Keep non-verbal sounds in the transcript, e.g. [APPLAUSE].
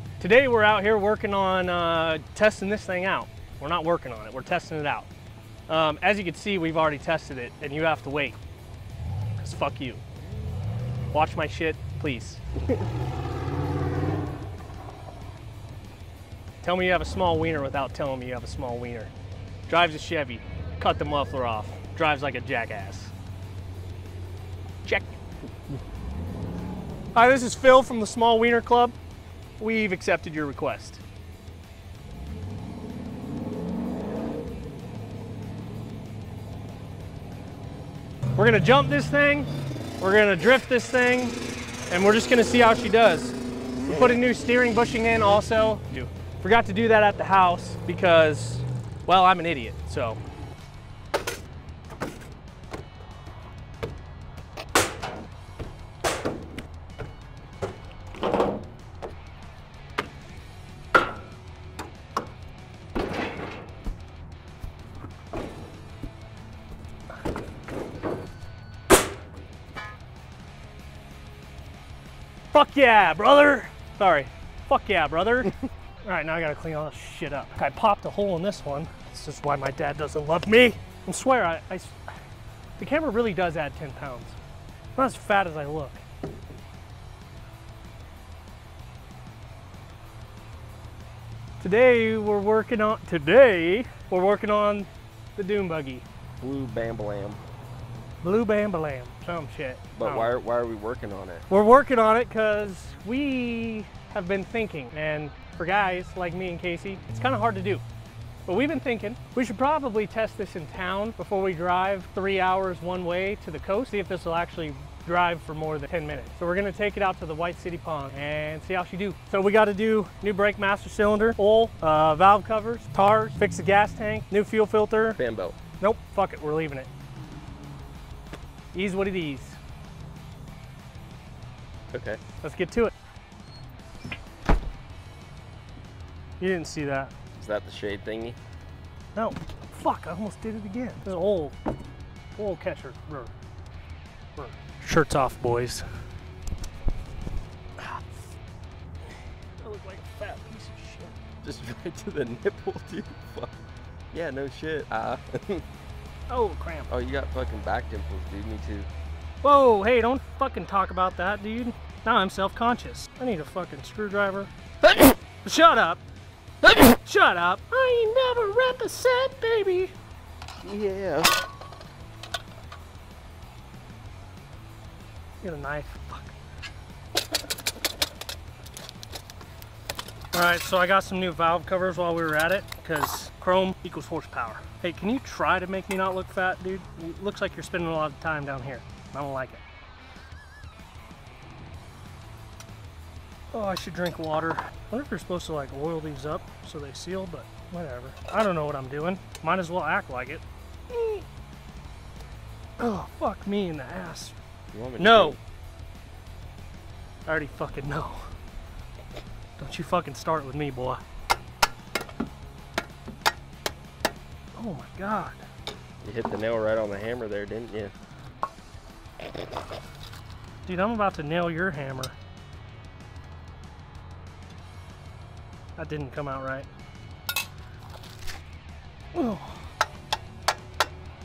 Today we're out here working on uh, testing this thing out. We're not working on it, we're testing it out. Um, as you can see, we've already tested it and you have to wait. Cause fuck you. Watch my shit, please. [LAUGHS] Tell me you have a small wiener without telling me you have a small wiener. Drives a Chevy, cut the muffler off, drives like a jackass. Hi, this is Phil from the Small Wiener Club. We've accepted your request. We're gonna jump this thing, we're gonna drift this thing, and we're just gonna see how she does. We put a new steering bushing in also. Forgot to do that at the house because, well, I'm an idiot, so. Fuck yeah, brother. Sorry. Fuck yeah, brother. [LAUGHS] all right, now I gotta clean all this shit up. I popped a hole in this one. This is why my dad doesn't love me. I swear, I, I the camera really does add 10 pounds. I'm not as fat as I look. Today we're working on, today we're working on the Doom Buggy. Blue Bambalam. Blue Bambalam, some shit. But why, why are we working on it? We're working on it because we have been thinking, and for guys like me and Casey, it's kind of hard to do. But we've been thinking we should probably test this in town before we drive three hours one way to the coast, see if this will actually drive for more than 10 minutes. So we're gonna take it out to the White City Pond and see how she do. So we gotta do new brake master cylinder, oil, uh, valve covers, tars, fix the gas tank, new fuel filter. Fan belt. Nope, fuck it, we're leaving it. Ease what it is. Okay. Let's get to it. You didn't see that. Is that the shade thingy? No. Fuck, I almost did it again. This is old, old catcher. Rur. Rur. Shirts off, boys. I look like a fat piece of shit. Just [LAUGHS] right to the nipple, dude. Fuck. Yeah, no shit. Ah. [LAUGHS] Oh, cramp. oh, you got fucking back dimples, dude. Me too. Whoa, hey, don't fucking talk about that, dude. Now I'm self-conscious. I need a fucking screwdriver. [COUGHS] Shut up. [COUGHS] Shut up. I ain't never rep a set, baby. Yeah. Get a knife. Fuck. All right, so I got some new valve covers while we were at it because chrome equals horsepower. Hey, can you try to make me not look fat, dude? It looks like you're spending a lot of time down here. I don't like it. Oh, I should drink water. I wonder if you're supposed to like oil these up so they seal, but whatever. I don't know what I'm doing. Might as well act like it. [CLEARS THROAT] Oh, fuck me in the ass. You want me No. I already fucking know. Don't you fucking start with me, boy. Oh my god. You hit the nail right on the hammer there, didn't you? Dude, I'm about to nail your hammer. That didn't come out right. Look